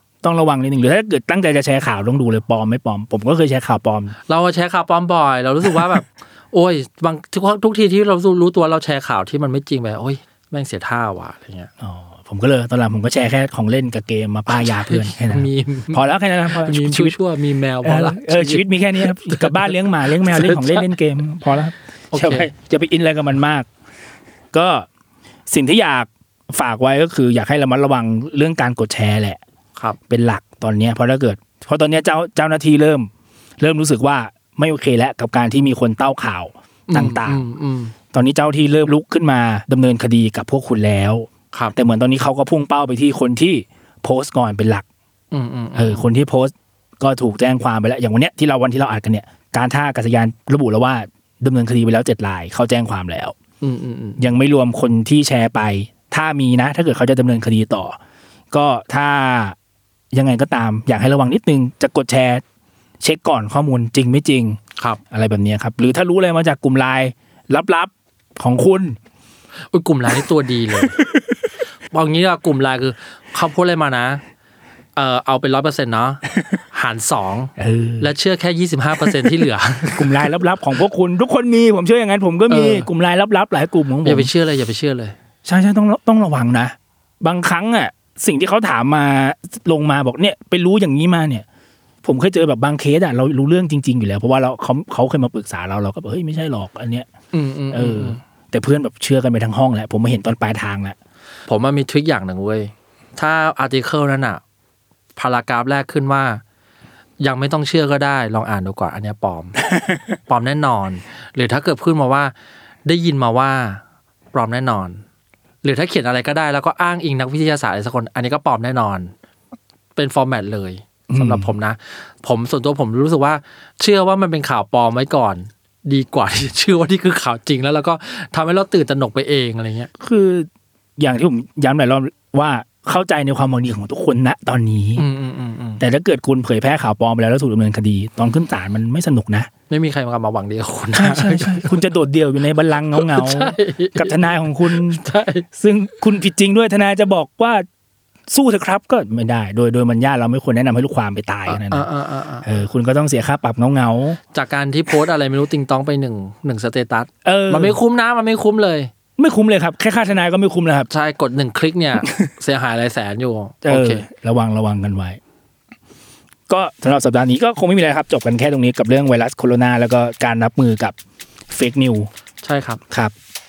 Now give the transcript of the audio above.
ต้องระวังนิดหนึ่งหรือถ้าเกิดตั้งใจจะแชร์ข่าวต้องดูเลยปลอมไม่ปลอม ผมก็เคยแชร์ข่าวปลอม เราแชร์ข่าวปลอมบ่อย เรารู้สึกว่าแบบ โอ้ยบางทุกทุกทีที่เรารู้ตัวเราแชร์ข่าวที่มันไม่จริงไปโอ้ยแม่งเสียท่าว่ะอะไรเงี้ย อ๋อผมก็เลยตอนหลังผมก็แชร์แค่ของเล่นกับเกมมาป้ายยาเพื่อนแค่นั้น มี พอแล้วแค่นั้นนะพอแล้ว มี ชีวิต ชั่วๆมีแมวพ เอ อ อ ละ เออชีวิตมีแค่นี้ครับกลับบ้านเลี้ยงหมาเลี้ยงแมวเล่นของเล่นเล่นเกม พอแล้วครับ โอเค จะไปจะไปอินอะไรกับมันมาก ก็สิ่งที่อยากฝากไว้ก็คืออยากให้ระมัดระวังเรื่องการกดแชร์แหละ ครับ เป็นหลักตอนเนี้ยเพราะถ้าเกิดเพราะตอนเนี้ยเจ้าเจ้าหน้าที่เริ่ม เริ่มรู้สึกว่าไม่โอเคแล้วกับการที่มีคนเต้าข่าวต่าง อืมอืม ๆ ตอนนี้เจ้าที่เริ่มลุกขึ้นมาดำเนินคดีกับพวกคุณแล้ว ครับ แต่เหมือนตอนนี้เขาก็พุ่งเป้าไปที่คนที่โพสต์ก่อนเป็นหลัก อืมอืม เออคนที่โพสต์ก็ถูกแจ้งความไปแล้ว อย่างวันเนี้ยที่เราวันที่เราอัดกันเนี่ยการท่าอากาศยานระบุแล้วว่าดำเนินคดีไปแล้วเจ็ดรายเขาแจ้งความแล้ว อืมอืมอืม ยังไม่รวมคนที่แชร์ไป ถ้ามีนะ ถ้าเกิดเขาจะดำเนินคดีต่อ ก็ถ้ายังไงก็ตาม อยากให้ระวังนิดนึง จะกดแชร์ เช็คก่อนข้อมูลจริงไม่จริง ครับ อะไรแบบเนี้ยครับ หรือถ้ารู้อะไรมาจากกลุ่มไลน์ลับๆของคุณ อุ้ยกลุ่มไลน์นี่ตัวดี เลย บอกงี้ดีกว่ากลุ่มไลน์คือเขาพูดอะไรมานะ เออเอาเป็นร้อยเปอร์เซ็นต์เนาะหารสอง เออ และเชื่อแค่ยี่สิบห้าเปอร์เซ็นที่เหลือ กลุ่มไลน์ลับๆของพวกคุณ ทุกคนมีผมเชื่ออย่างนั้นผมก็มี เออ กลุ่มไลน์ลับๆหลายกลุ่มของผ อย่าม ไปเชื่อเลยอย่าไปเชื่อเลย ใช่ใช่ต้องต้องระวังนะ บางครั้งอ่ะ สิ่งที่เขาถามมาลงมาบอกเนี่ย ไปรู้อย่างนี้มาเนี่ย ผมเคยเจอแบบบางเคสอ่ะเรารู้เรื่องจริง ๆ อยู่แล้วเพราะว่าเราเขาเขาเคยมาปรึกษาเราเราก็แบบเฮ้ยไม่ใช่หรอกอันเนี้ย อืมอืม เอออแต่เพื่อนแบบเชื่อกันไปทั้งห้องแหละผมมาเห็นตอนปลายทางแล้ว ผมมันมีทริคอย่างหนึ่งเว้ย ถ้าอาร์ติเคิลนั้นอะพารากราฟแรกขึ้นว่า ยังไม่ต้องเชื่อก็ได้ ลองอ่านดูก่อนอันเนี้ยปลอ ม ปลอมแน่นอน หรือถ้าเกิดพูดมาว่า ได้ยินมาว่าปลอมแน่นอน หรือถ้าเขียนอะไรก็ได้แล้วก็อ้างอิงนักวิทยาศาสตร์อะไรสักคน อันนี้ก็ปลอมแน่นอน เป็นฟอร์แมตเลยสำหรับผมนะ ผมส่วนตัวผมรู้สึกว่า เชื่อว่ามันเป็นข่าวปลอมไว้ก่อน ดีกว่าที่จะเชื่อว่านี่คือข่าวจริงแล้ว แล้วก็ทำให้เราตื่นตระหนกไปเองอะไรเงี้ย คืออย่างที่ผมย้ำหลายรอบว่าเข้าใจในความหวังดีของทุกคนณตอนนี้ อืมอืมอืมอืม แต่ถ้าเกิดคุณเผยแพร่ข่าวปลอมไปแล้วแล้วถูกดำเนินคดี ตอนขึ้นศาลมันไม่สนุกนะ ไม่มีใครมากลับมาหวังดีกับคุณ ใช่ใช่ใช่คุณจะโดดเดี่ยวอยู่ในบัลลังก์เงา ใช่ ๆกับทนายของคุณ ใช่ ซึ่งคุณผิดจริงด้วยทนายจะบอกว่าสู้เถอะครับก็ไม่ได้ โดยโดยมันญาติเราไม่ควรแนะนำให้ลูกความไปตายนั่น อ่า นะ อ่าอ่าอ่า เออคุณก็ต้องเสียค่าปรับเงา จากการที่โพสต์อะไรไม่รู้ติงต้องไปหนึ่งหนึ่งสเตตัส ๆเออ มันไม่คุ้มนะ มันไม่คุ้มเลย ไม่คุ้มเลยครับแค่ค่าทนายก็ไม่คุ้มแล้วครับ ใช่ กดหนึ่งคลิกเนี่ย เสียหายหลายแสนอยู่ เอ โอ อ เค ระวังระวังกันไว้ ก็สำหรับสัปดาห์นี้ก็คงไม่มีอะไรครับ จบกันแค่ตรงนี้กับเรื่องไวรัสโคโรนาแล้วก็การรับมือกับเฟกนิว ใช่ครับ ครับ